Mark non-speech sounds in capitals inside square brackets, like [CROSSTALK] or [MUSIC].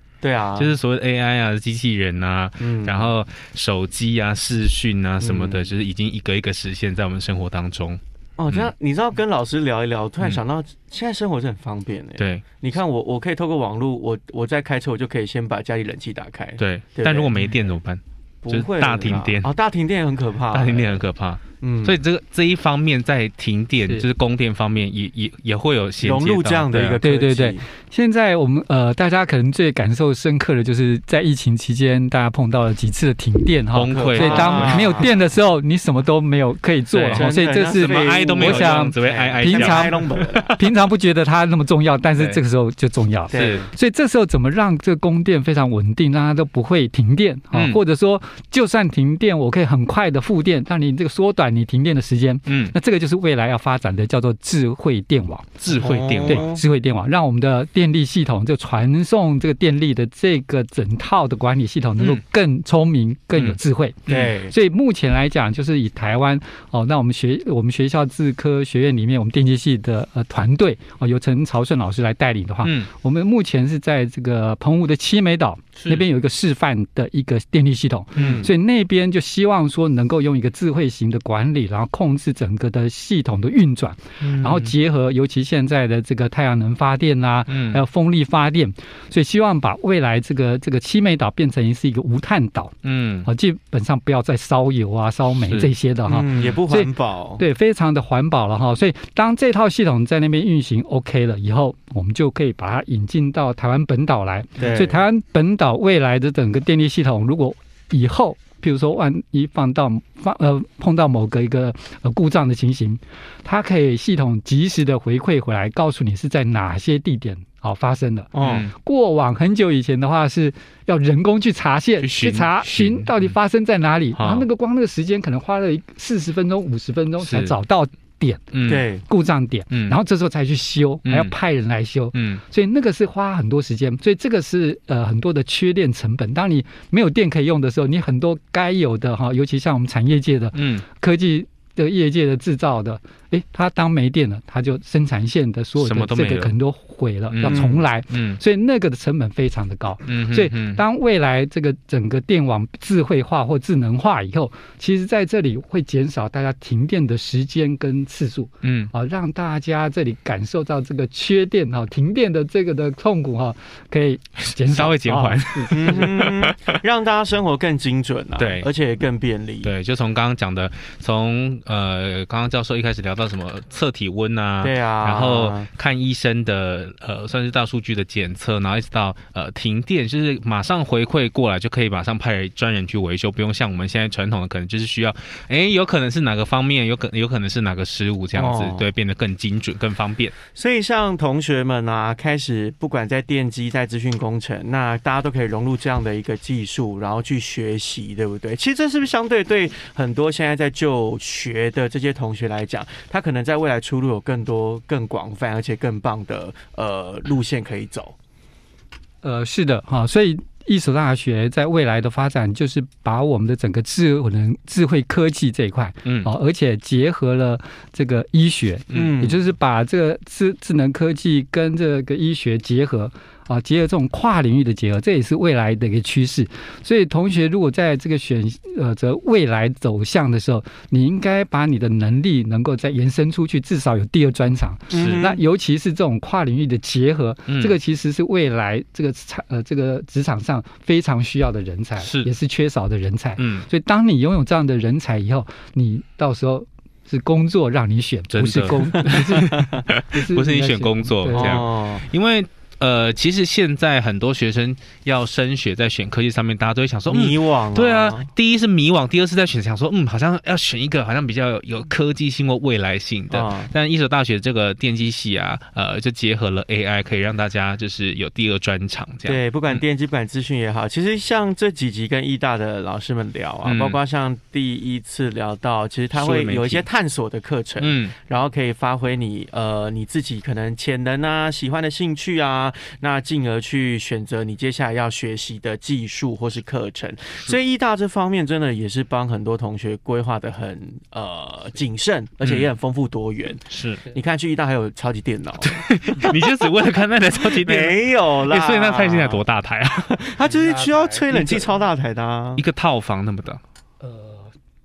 对啊，就是所谓的 AI 啊、机器人啊，嗯然后手机啊、视讯啊什么的，嗯就是已经一个一个实现在我们生活当中。哦，这样你知道跟老师聊一聊，突然嗯想到现在生活是很方便的。，对你看我我可以透过网络，我我在开车，我就可以先把家里冷气打开，对对，但如果没电怎么办？不就是会大啦停电哦，大停电很可怕，大停电很可怕，嗯所以这个这一方面在停电是就是供电方面也也也会有衔接到融入这样的一个对啊科技对对，现在我们呃，大家可能最感受深刻的就是在疫情期间，大家碰到了几次的停电哈。崩溃，所以啊当没有电的时候，你什么都没有可以做了哈。对所以这是什么哀都没有我想用，只会哀哀平叫常开弄本 [LAUGHS] 平常不觉得它那么重要，但是对这个时候就重要。是 [LAUGHS] 对所以这时候怎么让这个供电非常稳定，让它都不会停电啊？嗯或者说，就算停电，我可以很快的复电，让你这个缩短你停电的时间。嗯那这个就是未来要发展的叫做智慧电网，智慧电网，对哦，智慧电网让我们的电力系统就传送这个电力的这个整套的管理系统能够嗯更聪明、更有智慧。嗯对，所以目前来讲，就是以台湾哦，那我们学我们学校自科学院里面，我们电机系的呃团队哦，由陈朝顺老师来带领的话，嗯我们目前是在这个澎湖的七美岛是那边有一个示范的一个电力系统，嗯所以那边就希望说能够用一个智慧型的管理，然后控制整个的系统的运转，嗯然后结合尤其现在的这个太阳能发电啦、嗯还有风力发电，所以希望把未来这个这个七美岛变成是一个无碳岛，嗯啊，基本上不要再烧油啊、烧煤是这些的哈。嗯，也不环保，对，非常的环保了哈，所以当这套系统在那边运行 OK 了以后，我们就可以把它引进到台湾本岛来。对所以台湾本岛未来的整个电力系统，如果以后，譬如说万一放到放呃碰到某个一个呃故障的情形，它可以系统及时的回馈回来，告诉你是在哪些地点好、发生的。哦，嗯过往很久以前的话，是要人工去查线、去寻查寻寻到底发生在哪里，嗯然后那个光那个时间可能花了四十分钟、五十分钟是才找到嗯，对，故障点，嗯然后这时候才去修，嗯还要派人来修。嗯所以那个是花很多时间，所以这个是呃很多的缺电成本。当你没有电可以用的时候，你很多该有的哈，尤其像我们产业界的嗯科技的业界的制造的，诶，它当没电了，它就生产线的所有什么都的这没个了可能都毁了，嗯要重来，嗯所以那个的成本非常的高。嗯，所以嗯当未来这个整个电网智慧化或智能化以后，其实在这里会减少大家停电的时间跟次数嗯啊，让大家这里感受到这个缺电哈、停电的这个的痛苦哈、可以减少 [LAUGHS] 稍微减缓啊嗯让大家生活更精准啊，对而且更便利，对，就从刚刚讲的，从呃，刚刚教授一开始聊到什么测体温啊，对啊，然后看医生的呃，算是大数据的检测，然后一直到呃停电，就是马上回馈过来，就可以马上派专人去维修，不用像我们现在传统的可能就是需要，哎，有可能是哪个方面，有可有可能是哪个失误这样子，哦对，变得更精准、更方便。所以，像同学们啊，开始不管在电机、在资讯工程，那大家都可以融入这样的一个技术，然后去学习，对不对？其实这是不是相对对很多现在在就学的这些同学来讲，他可能在未来出路有更多、更广泛，而且更棒的呃路线可以走。呃，是的哈、所以。艺术大学在未来的发展，就是把我们的整个智能智慧科技这一块，嗯，哦，而且结合了这个医学，嗯也就是把这个智智能科技跟这个医学结合啊，结合这种跨领域的结合，这也是未来的一个趋势。所以，同学如果在这个选呃择未来走向的时候，你应该把你的能力能够再延伸出去，至少有第二专长。是那尤其是这种跨领域的结合，嗯这个其实是未来这个产呃这个职场上非常需要的人才，是也是缺少的人才。嗯，所以，当你拥有这样的人才以后，你到时候是工作让你选，真的不是工， [LAUGHS] 不是不是不是你选工作对这样哦，因为。呃，其实现在很多学生要升学，在选科技上面，大家都会想说，嗯，迷惘、对啊，，第一是迷惘，第二是在选，想说，嗯，好像要选一个好像比较有有科技性或未来性的。啊但一所大学这个电机系啊，呃，就结合了 AI，可以让大家就是有第二专场这样。对，不管嗯电机、不管资讯也好，其实像这几集跟艺大的老师们聊啊，嗯包括像第一次聊到，其实他数位会媒体有一些探索的课程，嗯，然后可以发挥你呃你自己可能潜能啊、喜欢的兴趣啊，那进而去选择你接下来要学习的技术或是课程。所以艺大这方面真的也是帮很多同学规划的很呃谨慎，而嗯且也很丰富多元。是，你看去艺大还有超级电脑，你就只为了看那台超级电 [LAUGHS] 没有脑、[LAUGHS] 啦，欸所以那台现在多大台啊？ [LAUGHS] 他就是需要吹冷气超大台的、啊一。个套房那么大，呃，